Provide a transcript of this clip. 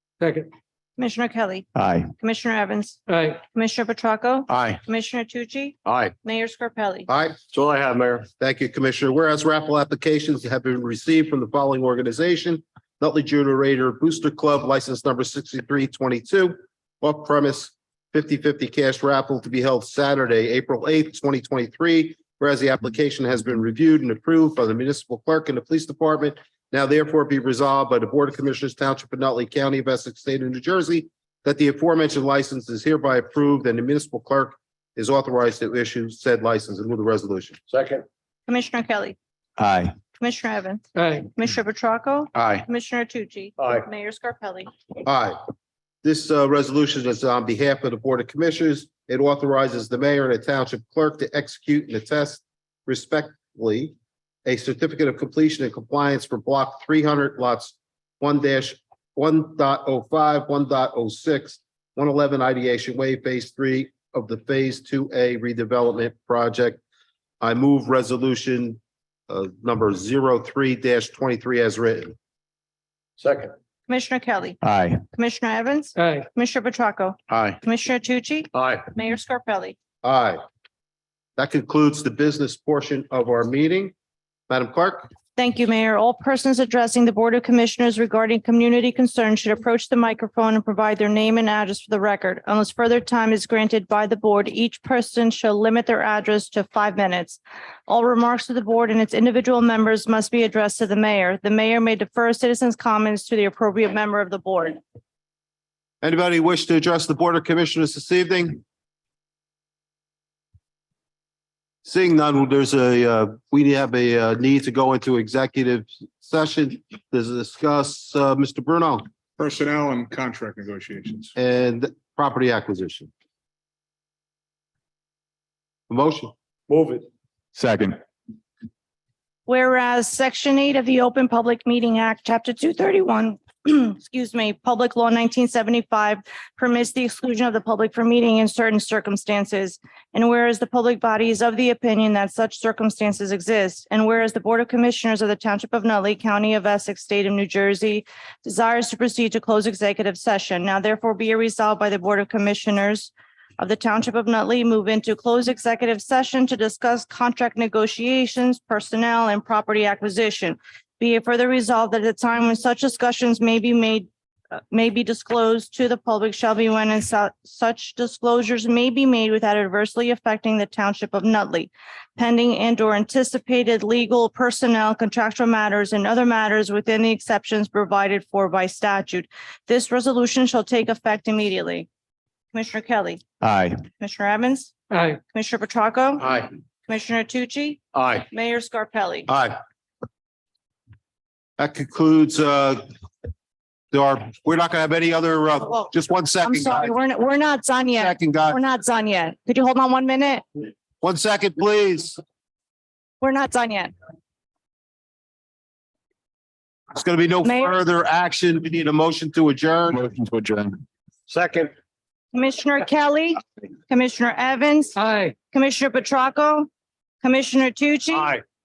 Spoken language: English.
Second. Commissioner Kelly, Aye. Commissioner Evans, Aye. Commissioner Petracca, Aye. Commissioner Tucci, Aye. Mayor Scarpelli. All right, That's all I have, Mayor. thank you, Commissioner. Whereas raffle applications have been received from the following organization. Nutley Junior Raider Booster Club, license number sixty-three twenty-two, off premise 50-50 cash raffle to be held Saturday, April eighth, twenty twenty-three. Whereas the application has been reviewed and approved by the municipal clerk and the police department. Now therefore be resolved by the Board of Commissioners Township of Nutley County of Essex State of New Jersey that the aforementioned license is hereby approved and the municipal clerk is authorized to issue said license. And move the resolution. Second. Commissioner Kelly, Aye. Commissioner Evans, Aye. Commissioner Petracca, Aye. Commissioner Tucci, Aye. Mayor Scarpelli. Aye. This uh, resolution is on behalf of the Board of Commissioners. It authorizes the mayor and the township clerk to execute and attest respectively a certificate of completion and compliance for block three hundred lots one dash one dot oh five, one dot oh six, one eleven ideation way, phase three of the phase two A redevelopment project. I move resolution uh, number zero three twenty-three as written. Second. Commissioner Kelly, Aye. Commissioner Evans, Aye. Commissioner Petracca, Aye. Commissioner Tucci, Aye. Mayor Scarpelli. Aye. That concludes the business portion of our meeting. Madam Clerk? Thank you, Mayor. All persons addressing the Board of Commissioners regarding community concerns should approach the microphone and provide their name and address for the record. Unless further time is granted by the board, each person shall limit their address to five minutes. All remarks to the board and its individual members must be addressed to the mayor. The mayor may defer citizens' comments to the appropriate member of the board. Anybody wish to address the Board of Commissioners this evening? Seeing none, there's a, uh, we have a uh, need to go into executive session to discuss uh, Mr. Bruno Personnel and contract negotiations. and property acquisition. Motion. Move it. Second. Whereas Section 8 of the Open Public Meeting Act, Chapter 231, excuse me, Public Law 1975 permits the exclusion of the public from meeting in certain circumstances. And whereas the public body is of the opinion that such circumstances exist, and whereas the Board of Commissioners of the Township of Nutley, County of Essex, State of New Jersey desires to proceed to close executive session, now therefore be it resolved by the Board of Commissioners of the Township of Nutley move into closed executive session to discuss contract negotiations, personnel, and property acquisition. Be it further resolved that at the time when such discussions may be made, uh, may be disclosed to the public shall be when and su- such disclosures may be made without adversely affecting the Township of Nutley, pending and or anticipated legal, personnel, contractual matters, and other matters within the exceptions provided for by statute. This resolution shall take effect immediately. Commissioner Kelly. Aye. Commissioner Evans, Aye. Commissioner Petracca, Aye. Commissioner Tucci, Aye. Mayor Scarpelli. Uh, Aye. That concludes, uh, there are, we're not gonna have any other, uh, Whoa. just one Oh, I'm second, guys. sorry, we're, not- we're not done yet. Second, guy. We're not done yet. Could you hold on one minute? One second, please. We're not done yet. There's gonna be no Mayor? further action. We need a motion to adjourn. Motion to adjourn. Second. Commissioner Kelly, Commissioner Evans, Aye. Commissioner Petracca, Commissioner Tucci, Aye.